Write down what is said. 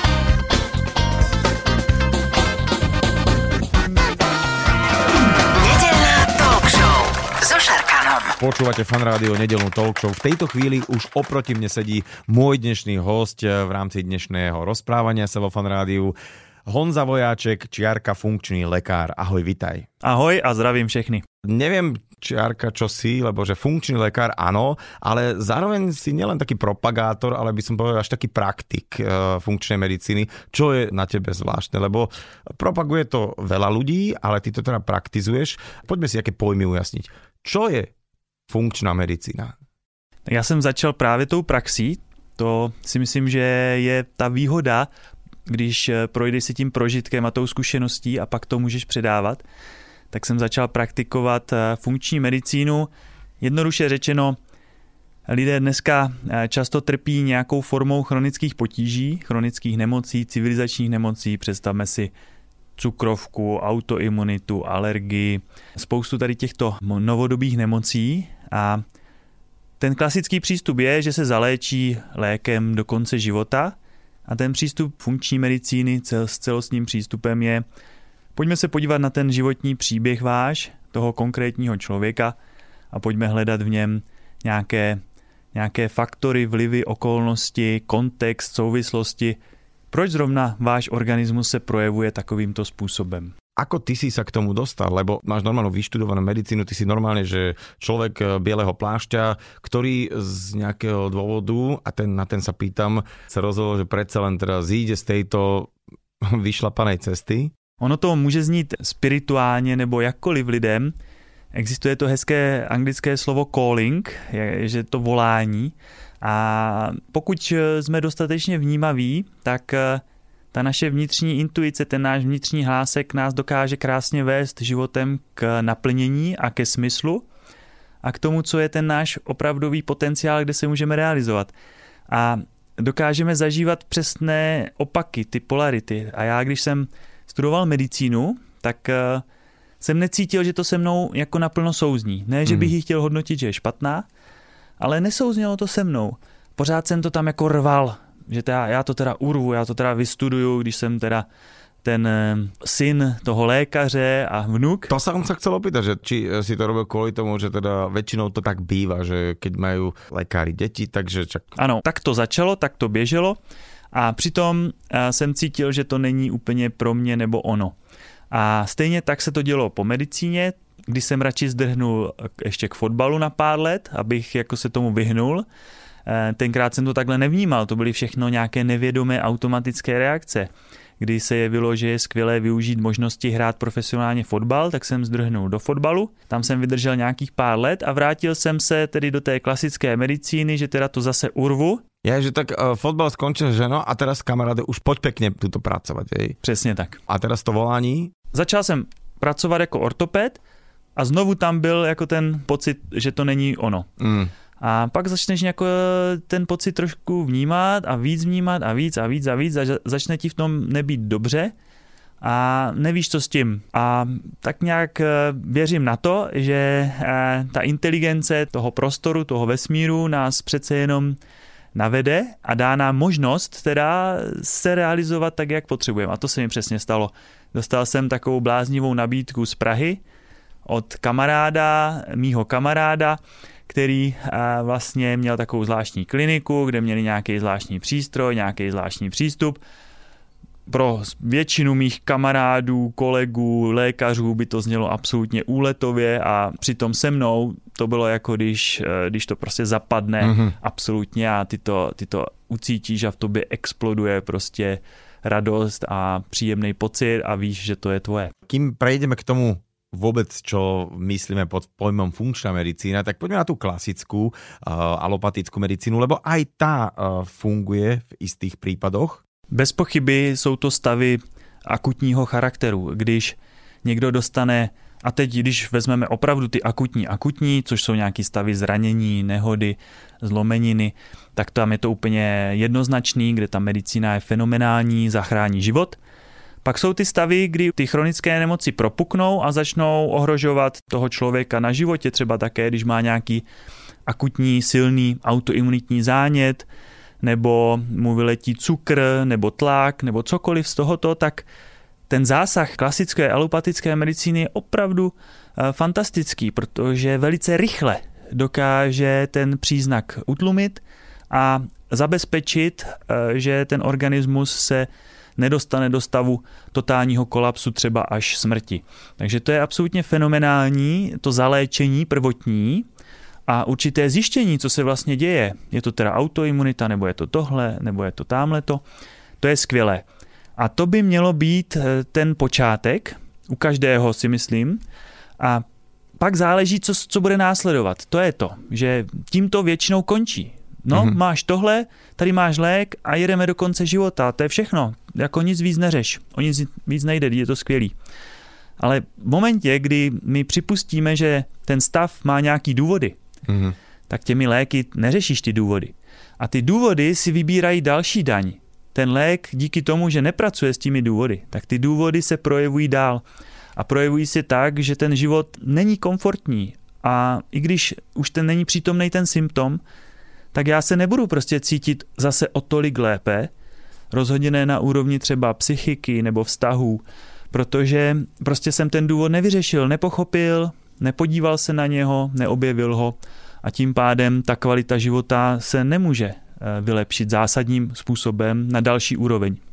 Talk show. Počúvate fan rádio nedelnú talk show. V tejto chvíli už oproti mne sedí môj dnešný host v rámci dnešného rozprávania sa vo fan rádiu. Honza Vojáček, čiarka funkčný lekár. Ahoj, vitaj. Ahoj a zdravím všechny. Neviem, čiarka, čo si, lebo že funkčný lekár áno, ale zároveň si nielen taký propagátor, ale by som povedal až taký praktik e, funkčnej medicíny, čo je na tebe zvláštne, lebo propaguje to veľa ľudí, ale ty to teda praktizuješ. Poďme si aké pojmy ujasniť. Čo je funkčná medicína? Já jsem začal právě tou praxí, to si myslím, že je ta výhoda, když eh, projdeš si tím prožitkem a tou zkušeností a pak to můžeš předávat, tak jsem začal praktikovat eh, funkční medicínu. Jednoduše řečeno, lidé dneska eh, často trpí nějakou formou chronických potíží, chronických nemocí, civilizačních nemocí. Představme si cukrovku, autoimunitu, alergii, spoustu tady těchto novodobých nemocí a ten klasický přístup je, že se zaléčí lékem do konce života a ten přístup funkční medicíny cel, s celostním přístupem je, pojďme se podívat na ten životní příběh váš, toho konkrétního člověka a pojďme hledat v něm nějaké, nějaké faktory, vlivy, okolnosti, kontext, souvislosti, proč zrovna váš organismus se projevuje takovýmto způsobem. Ako ty si sa k tomu dostal? Lebo máš normálnu vyštudovanú medicínu, ty si normálne, že človek eh, bieleho plášťa, ktorý z nejakého dôvodu, a ten, na ten sa pýtam, sa rozhodol, že predsa len teda zíde z tejto vyšlapanej cesty. Ono to může znít spirituálně nebo jakkoliv lidem. Existuje to hezké anglické slovo calling, že to volání. A pokud eh, jsme dostatečně vnímaví, tak eh, ta naše vnitřní intuice, ten náš vnitřní hlásek nás dokáže krásně vést životem k naplnění a ke smyslu a k tomu, co je ten náš opravdový potenciál, kde se můžeme realizovat. A dokážeme zažívat přesné opaky, ty polarity. A já, když jsem studoval medicínu, tak eh, jsem necítil, že to se mnou jako naplno souzní. Ne, že bych ji chtěl hodnotit, že je špatná, ale nesouznělo to se mnou. Pořád jsem to tam jako rval, že teda, já to teda urvu, já to teda vystuduju, když jsem teda ten eh, syn toho lékaře a vnuk. To som sa chcel opýtať, že či si to robil kvôli tomu, že teda väčšinou to tak býva, že keď majú lekári deti, takže čak... Ano, tak to začalo, tak to běželo a přitom eh, jsem cítil, že to není úplně pro mě nebo ono. A stejně tak se to dělo po medicíně, kdy jsem radši zdrhnul ještě k fotbalu na pár let, abych jako se tomu vyhnul. Eh, Tenkrát jsem to takhle nevnímal, to byly všechno nějaké nevědomé automatické reakce. Kdy se jevilo, že je skvělé využít možnosti hrát profesionálně fotbal, tak jsem zdrhnul do fotbalu. Tam jsem vydržel nějakých pár let a vrátil jsem se tedy do té klasické medicíny, že teda to zase urvu. Je, že tak uh, fotbal skončil, že no a teraz kamaráde už poď pekne tuto pracovať, hej. Přesně tak. A teraz to volání? Začal jsem pracovat jako ortoped a znovu tam byl jako ten pocit, že to není ono. Mm. A pak začneš jako ten pocit trošku vnímat a víc vnímat a víc a víc a víc a začne ti v tom nebýt dobře a nevíš, co s tím. A tak nějak eh, věřím na to, že eh, ta inteligence toho prostoru, toho vesmíru nás přece jenom navede a dá nám možnost teda se realizovat tak, jak potřebujeme. A to se mi přesně stalo. Dostal jsem takovou bláznivou nabídku z Prahy od kamaráda, mýho kamaráda, který vlastně měl takovou zvláštní kliniku, kde měli nějaký zvláštní přístroj, nějaký zvláštní přístup. Pro většinu mých kamarádů, kolegů, lékařů by to znělo absolutně úletově a přitom se mnou to bylo jako když, eh, když to prostě zapadne mm-hmm. absolutně a ty to, ty to ucítíš a v tobě exploduje prostě radost a příjemný pocit a víš, že to je tvoje. Kým prejdeme k tomu vôbec, čo myslíme pod pojmom funkčná medicína, tak poďme na tú klasickú uh, alopatickú medicínu, lebo aj tá uh, funguje v istých prípadoch. Bez pochyby jsou to stavy akutního charakteru, když někdo dostane a teď, když vezmeme opravdu ty akutní akutní, což jsou nějaké stavy zranění, nehody, zlomeniny, tak tam je to úplně jednoznačný, kde ta medicína je fenomenální, zachrání život. Pak jsou ty stavy, kdy ty chronické nemoci propuknou a začnou ohrožovat toho člověka na životě, třeba také, když má nějaký akutní, silný autoimunitní zánět, nebo mu vyletí cukr, nebo tlak, nebo cokoliv z tohoto, tak ten zásah klasické alopatické medicíny je opravdu eh, fantastický, protože velice rychle dokáže ten příznak utlumit a zabezpečit, eh, že ten organismus se nedostane do stavu totálního kolapsu třeba až smrti. Takže to je absolutně fenomenální, to zaléčení prvotní a určité zjištění, co se vlastně děje. Je to teda autoimunita, nebo je to tohle, nebo je to tamhleto. To je skvělé. A to by mělo být eh, ten počátek, u každého si myslím. A pak záleží, co, co bude následovat. To je to, že tím to většinou končí. No, mm-hmm. máš tohle, tady máš lék a jedeme do konce života. To je všechno. Jako nic víc neřeš. O nic víc nejde, je to skvělý. Ale v momentě, kdy my připustíme, že ten stav má nějaký důvody, mm-hmm. tak těmi léky neřešíš ty důvody. A ty důvody si vybírají další daň. Ten lék díky tomu, že nepracuje s těmi důvody, tak ty důvody se projevují dál. A projevují se tak, že ten život není komfortní. A i když už ten není přítomný ten symptom, tak já se nebudu prostě cítit zase o tolik lépe, rozhodně ne na úrovni třeba psychiky nebo vztahů, protože prostě jsem ten důvod nevyřešil, nepochopil, nepodíval se na něho, neobjevil ho a tím pádem ta kvalita života se nemůže eh, vylepšiť zásadním spôsobom na další úroveň.